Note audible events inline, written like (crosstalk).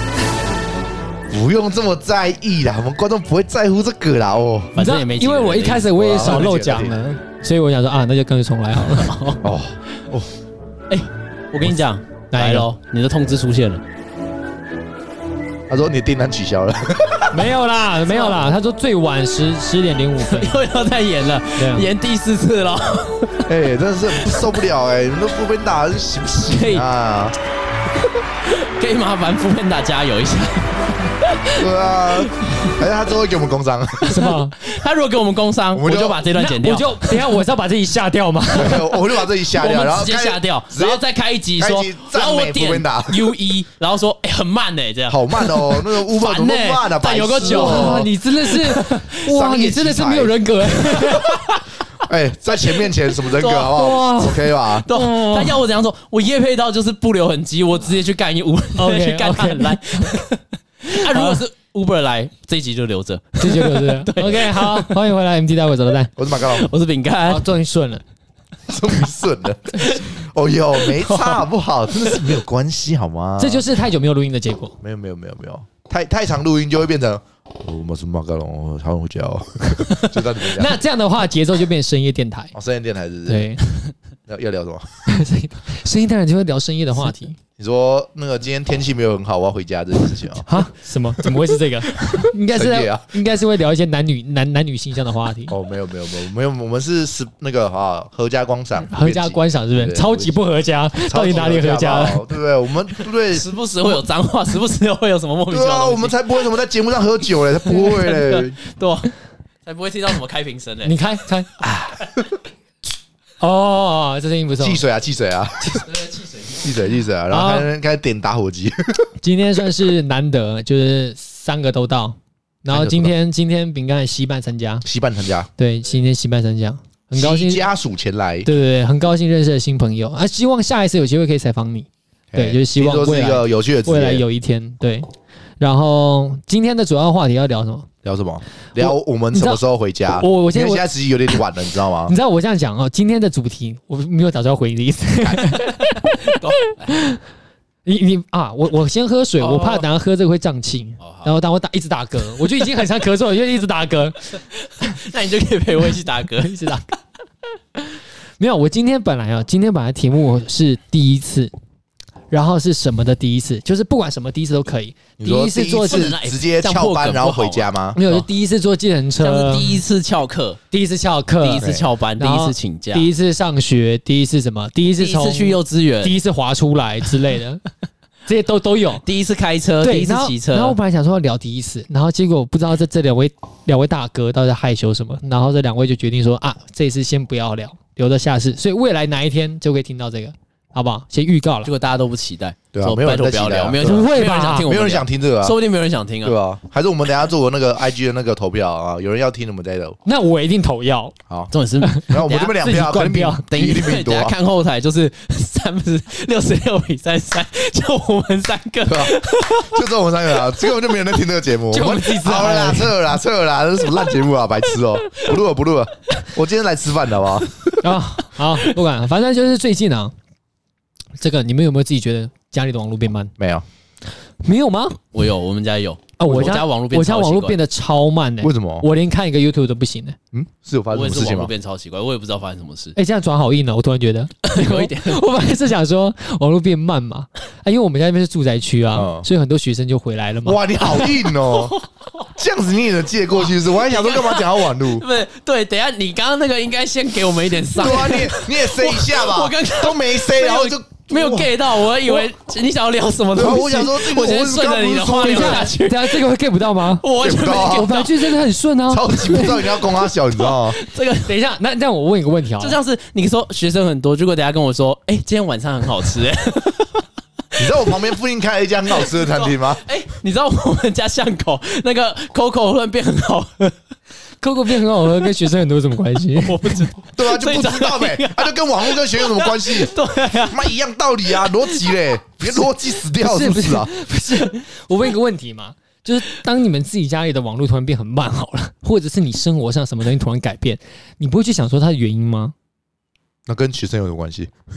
不用这么在意啦，我们观众不会在乎这个啦。哦，反正也没几因个为人我一开始我也少漏讲哇了，所以我想说啊，那就干脆重来好 (laughs) 了。哦， (laughs) 我跟你讲，哪来一个喽，你的通知出现了。他说你的订单取消了，没有 (laughs) 啦，没有啦，他说最晚十十点零五分。 (laughs) 又要再演了，对啊演第四次 (laughs) 了。 (laughs) 哎，真的是受不了哎，你们都不被打，行不行啊？可以麻烦副片打加油一下。对啊，而且他最后给我们工啊伤，什么？ (laughs) 他如果给我们工伤，我我们就就把这段剪 (laughs) 那掉，我就等一下我是要把自己吓掉 (laughs) 吗？ (laughs) 我就把这一下我掉，然们后直接开下掉，直接然后再开一集开一说集，赞然后我美副点片打 U 一，然后说哎很慢哎这样。好慢哦，那个乌巴 (laughs) 烦怎么那欸么慢啊？但白有个痴酒哦哇，你真的 (laughs) 是，哇，商业你真的是奇才没有人格欸。 (laughs) 哎，在钱面前什么人格对啊好不好哇？OK 吧？对，他要我怎样说？我夜配到就是不留痕迹，我直接去干一 (laughs) Uber， OK，去干他 OK 很烂。 (laughs) 啊，如果是 Uber 来，这一集就留着。这就是 OK，好， (laughs) 欢迎回来 MT 大会找到蛋。啊我是马高，我是饼干好，，终于顺了。终于顺了。哦哟，没差好不好？真的是没有关系好吗？这就是太久没有录音的结果。没有没有没有没有，太太长录音就会变成哦我是马高龙，我好想回 (laughs) 家哦，就到你们家。那这样的话，节奏就变深夜电台。哦，深夜电台是不是？，对，要要聊什么？深夜电台就会聊深夜的话题你说那个今天天气没有很好，我要回家这件事情哦。啊？ (laughs) 什么？怎么会是这个？ (laughs) 应该是深夜在啊应该是会聊一些男女男男女性向的话题， (laughs) 哦，没有没有没有没有，我们是是那个啊，合家观赏，合家观赏是不是？对超级不合家，到底哪里合家了了？？对不对？我们对不 (laughs) 对？ (laughs) 时不时会有脏话，时不时又会有什么莫名其对妙啊，的我东们西。才不会什么在节目上喝酒嘞，才不会 (laughs) 嘞。对啊，才不会听到什么开瓶声嘞。你开开啊！ (laughs) 哦，这声音不错汽。水啊，汽水啊，汽水汽水汽水啊，然后好开始开始点打火机。 (laughs) 今天算是难得，就是三个都到。然后今天今天饼干也惜败参加，西半参加，对，今天惜败参加，很高兴。其家属前来，对对对，很高兴认识了新朋友啊！希望下一次有机会可以采访你，对，哎就是希望听说未是一来个有趣的职业。未来有一天对。然后今天的主要话题要聊什么？聊什么？聊我们什么时候回家？我我我因先为我现在时间有点晚了，你知道吗啊你？知道我这样讲哦，今天的主题我没有打算回你的 (laughs) 意思。你你啊，我我先喝水，哦我怕等下喝这个会胀气，哦好然后当我打一直打嗝，我就已经很常咳嗽了，就一直 (laughs) 打嗝，那你就可以陪我一起打 (laughs) 嗝。一直打嗝。没有，我今天本来啊，今天本来题目是第一次，然后是什么的第一次，就是不管什么第一次都可以。你说第一次做第一次事直接翘啊班然后回家吗？没有，就第一次坐计程啊像车，是第一次翘课，第一次翘课，第一次翘班，第啊对一次请假，第一次上学，第一次什么？第一次第一从次去幼稚园，第一次滑出来之类 (laughs) 的，这些都都有。第一次开车，第对，一次然后骑车，然后我本来想说要聊第一次，然后结果不知道这这两位两位大哥到底在害羞什么，然后这两位就决定说啊，这一次先不要聊，留到下次。所以未来哪一天就可以听到这个，好不好？先预告了结，果大家都不期待，对啊说没有人拜托在不要期待啊聊，没有对啊人不会没有人吧想听我没们有人聊想，听这个啊，说不定没有人想听对啊。吧？还是我们等一下做那个 IG 的那个投票啊，有人要听我们再 (laughs) 聊。那我一定投要。好，重点是，然后我们这边两票啊，肯等一下自己灌定票比等比一一定比下，你多 (laughs) 等一下啊。看后台就是 (laughs) 三十六十六比三三，就我们三对个吧？就这我们三个 (laughs) 啊，根本就没有人在听这个节目。就我们自己知道好了啦，撤了啦，撤了啦，这是什么烂节 (laughs) 目啊，白痴哦！不录了，不录了。我今天来吃饭的好不好？ (laughs) 啊，好，不管，反正就是最近啊，这个你们有没有自己觉得家里的网络变慢？没有，没有吗？我有，我们家有啊，我家网络变，我家网络变，得超慢呢、为什么？我连看一个 YouTube 都不行呢、嗯，是有发我生也什是么事网情络吗？变超奇怪，我也不知道发生什么事 (laughs) 哎、，这样转好硬哦、我突然觉得，有一点 (laughs) 我本来是想说网络变慢嘛，啊，因为我们家那边是住宅区啊，嗯所以很多学生就回来了嘛。哇，你好硬哦！ (laughs) 这样子你也能借过去是不是？我还想说干嘛讲到网 (laughs) 路？不是对，等一下你刚刚那个应该先给我们一点上对，啊，你也你也塞一下吧。我我刚刚都没塞，没有然后就没有。哇 get 到，我以为你想要聊什么对啊东西。我想说这个我先顺着你的话我等聊一下下，去等一，下这个会 get 不到吗？ (laughs) 我完全没不到啊我 get 本来到。就真的很顺啊。 (laughs) 超级不知道你要攻他小，你知道 (laughs) 吗？这个等一下，那那我问一个问题啊，就像是你说学生很多，如果等一下跟我说，哎，今天晚餐很 (laughs) 好吃，哎，你知道我旁边附近开了一家很好吃的餐厅 (laughs) 吗？哎、你知道我们家巷口那个 Coco 突然变很好喝， Coco 变很好喝，跟学生很多有什么关 (laughs) 系？我不知道。对啊，就不知道呗 (laughs) 所以，他就跟网络跟学有什么关系？ (laughs) 对啊，妈一样道理啊，逻辑嘞，别逻辑死掉是不不是啊？ (laughs) 不是，我问一个问题嘛，就是当你们自己家里的网络突然变很慢好了，或者是你生活上什么东西突然改变，你不会去想说它的原因吗？那跟学生有什么关系？